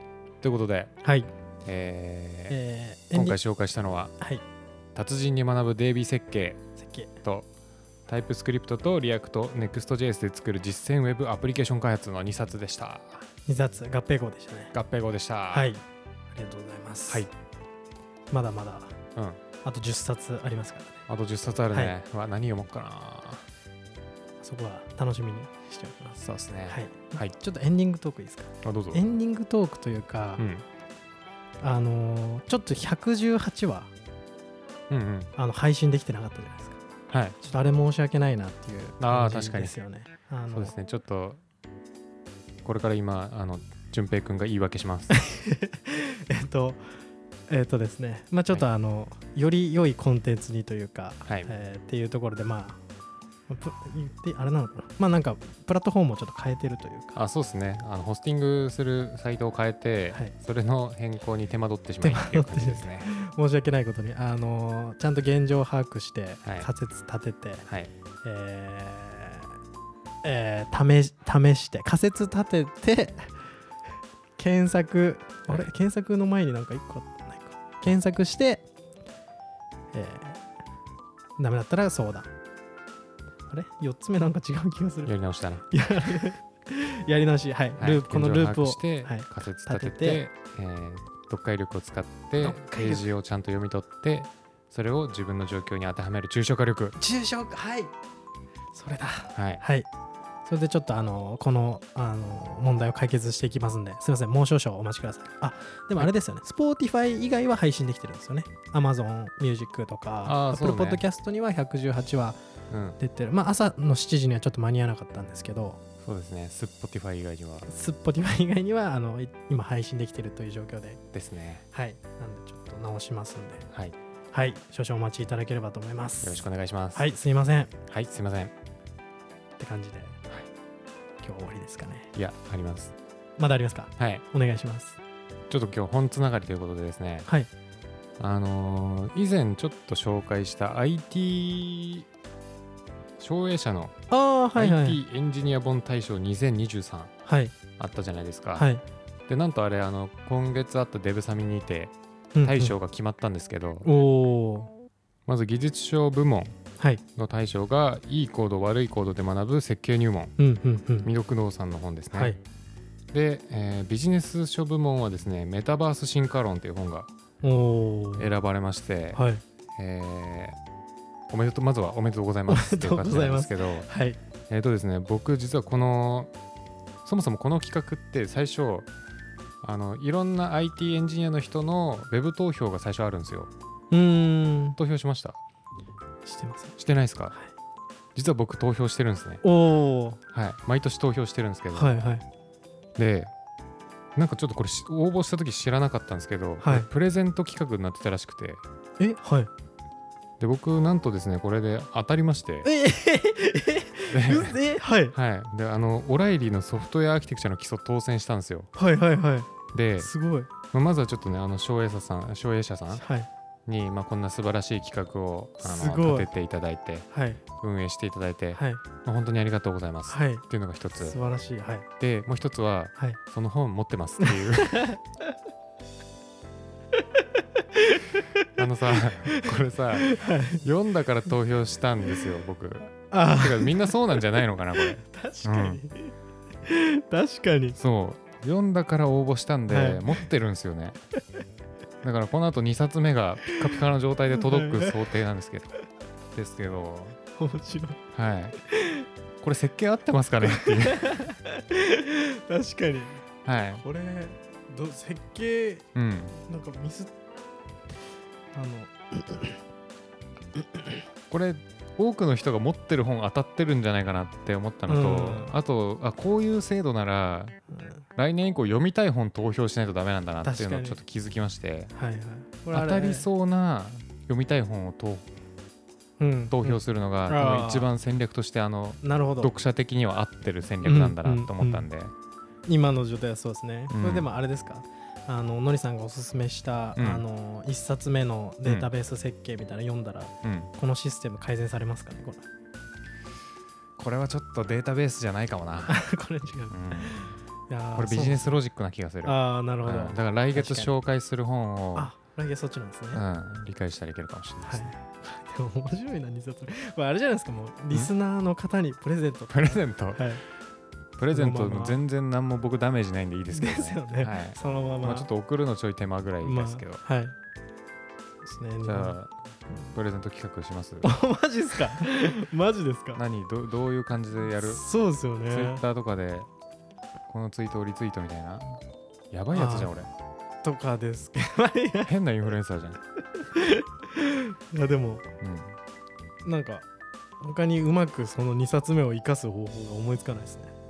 ということで、はいえーえー、今回エン紹介したのはディングはい達人に学ぶ DB 設計設計とタイプスクリプトとリアクト Next.js で作る実践ウェブアプリケーション開発の2冊でした2冊合併号でしたね合併号でしたはい。ありがとうございます。はい。まだまだ、うんあと10冊ありますからね。あと10冊あるね、は何読もうかなそこは楽しみにしておきます。そうですねはい。はいちょっとエンディングトークいいですかあどうぞエンディングトークというか、うん、あのーちょっと118話、うんうんあの、配信できてなかったじゃないですか。はいちょっとあれ申し訳ないなっていうあ感ーじ確かにですよね。あのそうですねちょっとこれから今あの淳平くんが言い訳しますえっと、えっとですね、まあちょっとあの、より良いコンテンツにというか、はい、えーっていうところでまあぷ言ってあれなのかなまあなんかプラットフォームをちょっと変えてるというかあそうですねあのホスティングするサイトを変えて、はいそれの変更に手間取ってしまいっていう感じですね申し訳ないことにあのーちゃんと現状を把握してはい仮説立てて、はいえーえー試し試して仮説立てて検索あれは検索の前になんか一個あったないか検索して、えーダメだったら相談あれ4つ目なんか違う気がするやり直したな、やり直しはい、はいループこの現ル状ープを把握して、はい仮説立てて立ててえー読解力を使って読解ペ力ージをちゃんと読み取ってそれを自分の状況に当てはめる抽象化力中小はいそれだはいはいそれでちょっとあのこのあの問題を解決していきますんですいませんもう少々お待ちくださいあでもあれですよね、Spotify 以外は配信できてるんですよね Amazon Music とかあーそう Apple ね Podcast には118はうん出てるまあ朝の7時にはちょっと間に合わなかったんですけどそうですねスポティファイ以外には Spotify 以外にはあのい今配信できてるという状況でですねはいなんでちょっと直しますんではいよはい少々お待ちいただければと思いますろしくお願いしますはいすいませんはいすいませんって感じで、今日終わりですかねいやありますまだありますかはいお願いしますちょっと今日本つながりということでですねはいあのー以前ちょっと紹介した IT 障害者のああはいはい、 IT エンジニア本大賞2023はいあったじゃないですか、はいでなんとあれあの今月あったデブサミにてうんうん大賞が決まったんですけど、おおまず技術賞部門はいの大賞がいいコード悪いコードで学ぶ設計入門うんうんうん未読堂さんの本ですね、はいで、えービジネス書部門はですねメタバース進化論という本がおおー選ばれまして、はいえーおめでとうまずはおめでとうござい ますっていう感じなんですけどはいえーとですね僕実はこのそもそもこの企画って最初あのいろんな IT エンジニアの人のウェブ投票が最初あるんですようーん投票しましたしてますしてないですか、い実は僕投票してるんですねおおはい毎年投票してるんですけど、はいはいでなんかちょっとこれし応募した時知らなかったんですけど、はいプレゼント企画になってたらしくてえはいで僕なんとですねこれで当たりましてええええはい はいであのオライリーのソフトウェアアーキテクチャの基礎当選したんですよはいはいはでい、すごいまあまずはちょっとねあの障害者さん障害者さんはいに、まあ、こんな素晴らしい企画をあすのごい立てていただいてはい運営していただいて、はいまあ本当にありがとうございます、はいっていうのが一素つ晴らしいはいでもう一つははいその本持ってますって いうあのさこれさ読んだから投票したんですよ僕てあかみんなそうなんじゃないのかなこれあ確かに、確かにそう読んだから応募したんで、はい持ってるんですよねだからこのあと2冊目がピカピカの状態で届く想定なんですけどですけど面白いはいこれ設計合ってますかねっていう確かにはいこれど設計うんなんかミスあのこれ多くの人が持ってる本当たってるんじゃないかなって思ったのと、うんあとあこういう制度なら来年以降読みたい本投票しないとダメなんだなっていうのを確かにちょっと気づきましてはいはい当これあれたりそうな読みたい本を投うん投票するのが、うん多あ分ー一番戦略としてあのなるほど読者的には合ってる戦略なんだなと思ったんで、今の状態はそうですね、うんこれでもあれですかあののりさんがおすすめした、うんあの一冊目のデータベース設計みたいなの読んだら、うんこのシステム改善されますかねこれ これはちょっとデータベースじゃないかも な、これ違ううんいやーこれビジネそスロジックな気がするうああなるうほど、んだから来月確か紹介する本を、あ来月そっちなんですね、うん、理解したらいけるかもしれないはでいすね、。 でも面白いな、2冊目。これあれじゃないですか、もう、リスナーの方にプレゼント。 プレゼントはい。プレゼントも全然何も僕ダメージないんでいいですけど、ね、ですよねはいそのままま。あ、ちょっと送るのちょい手間ぐらいまあですけど、はい。そうですね。じゃあプレゼント企画し ます日本マジですか マジですか何どどういう感じでやるそうですよツイねッ。ターとかでこのツイートをリツイートみたいなやばいやつじゃん俺とかですけど。 いや変なインフルエンサーじゃん、ういや、でも、ん、なんか、他にうまくその2冊目を生かす方法が思いつかないですね。